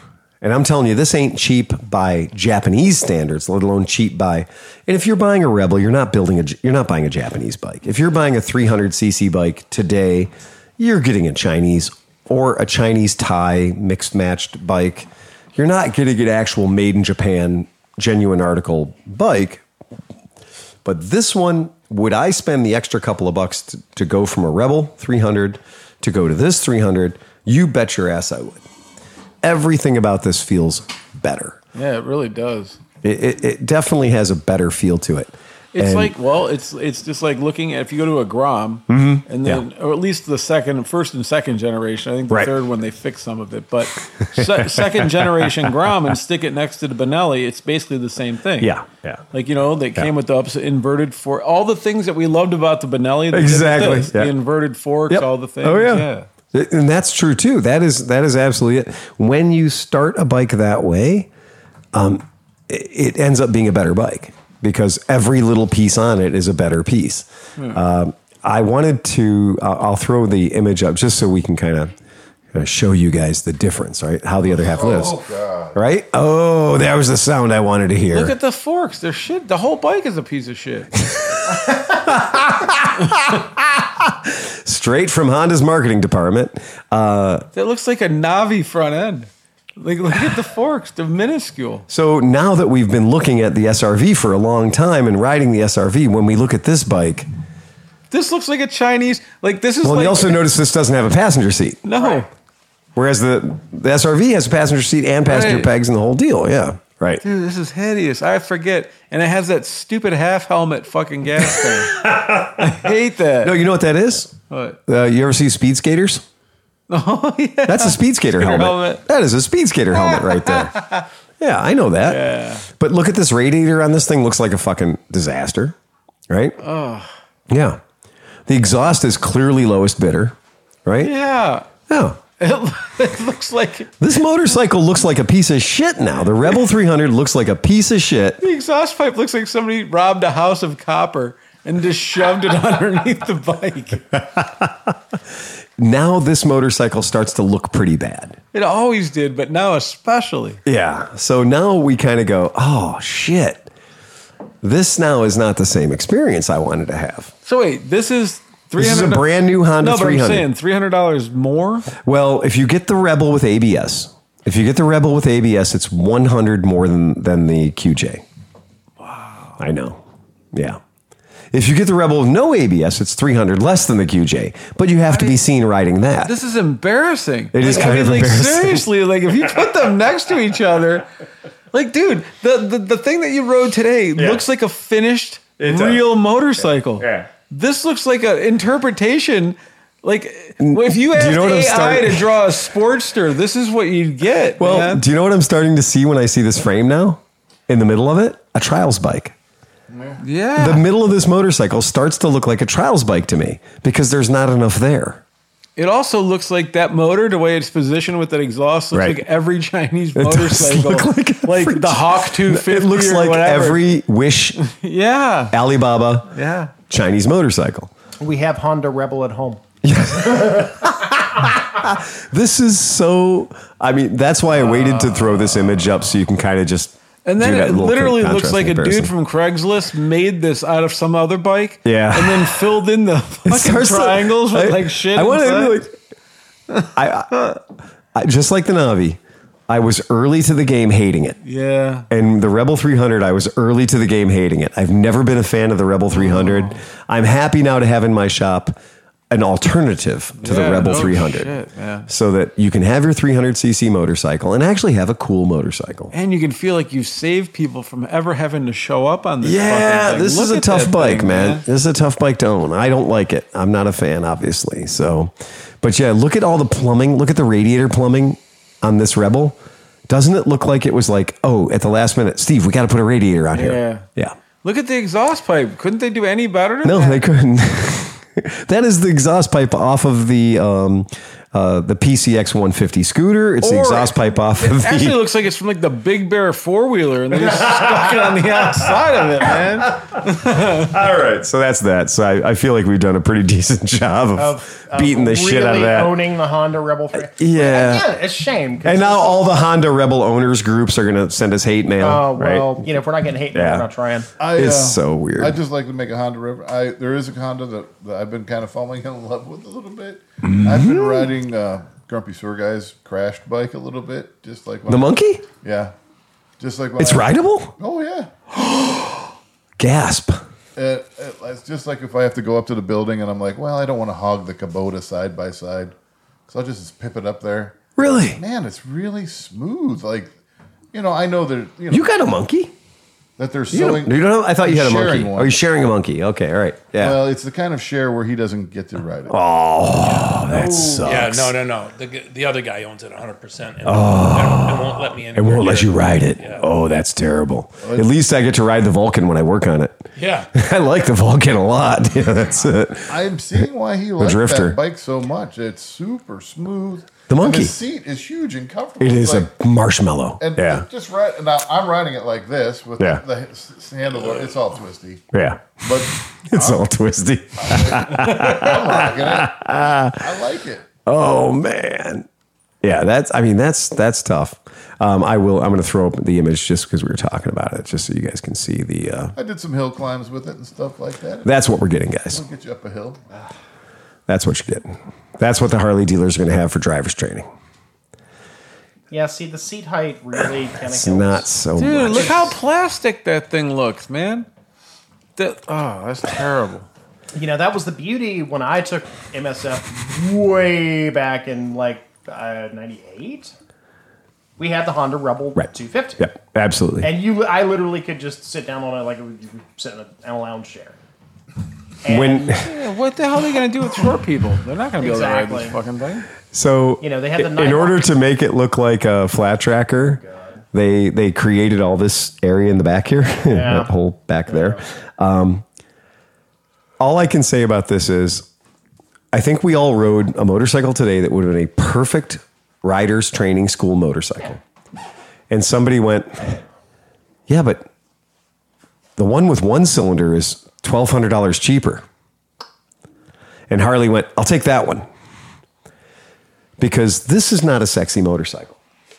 And I'm telling you, this ain't cheap by Japanese standards, let alone cheap by. And if you're buying a Rebel, you're not building a you're not buying a Japanese bike. If you're buying a 300 cc bike today, you're getting a Chinese or a Chinese Thai mixed matched bike. You're not going to get actual made in Japan genuine article bike but this one, would I spend the extra couple of bucks to, to go from a Rebel 300 to go to this 300? You bet your ass I would. Everything about this feels better. Yeah, it really does. It, it, it definitely has a better feel to it. It's And- like well, it's it's just like looking at if you go to a Grom, Mm-hmm. and then or at least the second, first and second generation. I think the Right. third one they fix some of it, but se- second generation Grom and stick it next to the Benelli, it's basically the same thing. Yeah, yeah. Like you know, they came with the ups inverted for all the things that we loved about the Benelli. they did with Exactly, this. yeah. the inverted forks, all the things. Oh yeah. and that's true too. That is that is absolutely it. When you start a bike that way, um, it, it ends up being a better bike because every little piece on it is a better piece. Hmm. Um, I wanted to. I'll I'll throw the image up just so we can kind of. Show you guys the difference, right? How the other half lives, God. right? Oh, that was the sound I wanted to hear. Look at the forks. They're shit. The whole bike is a piece of shit. Straight from Honda's marketing department. that looks like a Navi front end. Like look at the forks. They're minuscule. So now that we've been looking at the SRV for a long time and riding the SRV, when we look at this bike, This looks like a Chinese. Like this is Well, like and you also notice this doesn't have a passenger seat, no. whereas the, the SRV has a passenger seat and passenger Right. Mm. pegs and the whole deal. Yeah, right. Dude, this is hideous. I forget, and it has that stupid half helmet fucking gas thing. I hate that. No, you know what that is? What? Uh, you ever see speed skaters? Oh yeah. That's a speed skater helmet. helmet. That is a speed skater helmet right there. Yeah, I know that. But look at this radiator on this thing. Looks like a fucking disaster, right? Yeah. The exhaust is clearly lowest bidder, right? yeah. yeah. It, lo- it looks like This motorcycle looks like a piece of shit now. The Rebel 300 looks like a piece of shit. the exhaust pipe looks like somebody robbed a house of copper and just shoved it underneath the bike. now this motorcycle starts to look pretty bad. It always did, but now especially. Yeah. So now we kind of go, oh shit. This now is not the same experience I wanted to have. So wait, this is three This hundred. is a brand new Honda No, but I'm 300. saying three hundred dollars more. Well, if you get the Rebel with ABS, if you get the Rebel with ABS, it's 100 more than than the QJ. Wow. I know. Yeah. If you get the Rebel with no ABS, it's 300 less than the QJ, but you have to be seen riding that. This is embarrassing. It is Like, kind of like, embarrassing. Seriously, like if you put them next to each other, like dude, the the, the thing that you rode today looks like a finished does. real motorcycle. Yeah. This looks like an interpretation. Like if you Do asked you know what I'm AI starting- to draw a Sportster, this is what you'd get. Well, man. do you know what I'm starting to see when I see this frame now? In the middle of it, a trials bike. yeah. The middle of this motorcycle starts to look like a trials bike to me because there's not enough there. It also looks like that motor, the way it's positioned with that exhaust, looks Right. like every Chinese does motorcycle, look like like, every- the Hawk Two It Fifty. looks like every Wish yeah, Alibaba yeah. Chinese motorcycle. We have Honda Rebel at home. This is so. I mean, that's why I waited to throw this image up so you can kind of just. And then do that it little literally contrast looks like a comparison. dude from Craigslist made this out of some other bike. Yeah. And then filled in the It fucking starts to- triangles with I- like shit. I wanna inside. like- I, I, I just like the Navi. I was early to the game, hating it. yeah. and the Rebel 300, I was early to the game hating it. I've never been a fan of the Rebel 300. I'm happy now to have in my shop an alternative to Yeah, the Rebel no 300 shit, yeah. so that you can have your 300cc motorcycle and actually have a cool motorcycle. And you can feel like you save people from ever having to show up on this. fucking Yeah, thing. this Look is a at tough that bike, thing, man. This is a tough bike to own. I don't like it. I'm not a fan, obviously. So, but yeah, look at all the plumbing. Look at the radiator plumbing on this Rebel. Doesn't it look like it was like, oh, at the last minute, Steve, we got to put a radiator on here. Yeah. Yeah. Look at the exhaust pipe. Couldn't they do any better? Than No, that? they couldn't. that is the exhaust pipe off of the um, uh, the PCX 150 scooter. It's the Or- exhaust pipe off It of actually the. looks like it's from like the Big Bear four wheeler, and they just stuck it on the outside of it, man. All right, so that's that. So I, I feel like we've done a pretty decent job of, beating the shit out of Really that. Owning the Honda Rebel. Free. yeah. Yeah, it's a shame. 'cause- And now all the Honda Rebel owners groups are going to send us hate mail. Oh right? well, you know if we're not getting hate, Yeah. we're not trying. I, uh, It's so weird. I just like to make a Honda River. I there is a Honda that, that I've been kind of falling in love with a little bit. I've Mm-hmm. been riding uh, Grumpy Sewer Guy's crashed bike a little bit, just like when the I- monkey? Yeah, just like when It's I- rideable? Oh yeah, Gasp. Uh, uh, it's just like if I have to go up to the building and I'm like, well, I don't want to hog the Kubota side by side, so I'll just pip it up there. Really? Man, it's really smooth. Like, you know, I know that you know You got a monkey? that they're You selling. don't, you don't know? I thought you had a Sharing monkey. one. Are you sharing a monkey? Okay, all right. Yeah. Well, it's the kind of share where he doesn't get to ride it. oh, that sucks. Yeah, no, no, no. The, g- the other guy owns it 100%. And oh. It won't let me in. It won't let you ride it. Oh, that's terrible. At least I get to ride the Vulcan when I work on it. Yeah. I like the Vulcan a lot. Yeah, that's it. I'm seeing why he likes drifter. that bike so much. It's super smooth. The And monkey. the seat is huge and comfortable. It It's is a like- marshmallow. and yeah. just right. And I- I'm riding it like this with Yeah. the, s- s- handle. It's all twisty, Yeah. but It's all twisty. I'm rocking it. I like it. Oh man. Yeah, that's. I mean, that's that's tough. Um, I will. I'm going to throw up the image just because we were talking about it, just so you guys can see the. Uh, I did some hill climbs with it and stuff like that. that's what we're getting, guys. It'll get you up a hill. That's what you're getting. That's what the Harley dealers are going to have for drivers training. Yeah, see the seat height really kind It's of not so Dude, much. look how plastic that thing looks, man. That, oh, that's terrible. You know that was the beauty when I took MSF way back in like '98. we had the Honda Rebel Right. 250. Yep, absolutely. And you, I literally could just sit down on it like you could sit in a, in a lounge chair. And, when Yeah, what the hell are they going to do with short people? They're not going to be able to Exactly. ride this fucking thing. so You know, they had the in- in nylon- order to make it look like a flat tracker, they they created all this area in the back here, that whole back there. Um, all I can say about this is I think we all rode a motorcycle today that would have been a perfect riders training school motorcycle. And somebody went, Yeah, but the one with one cylinder is $1,200 cheaper. And Harley went, I'll take that one. Because this is not a sexy motorcycle.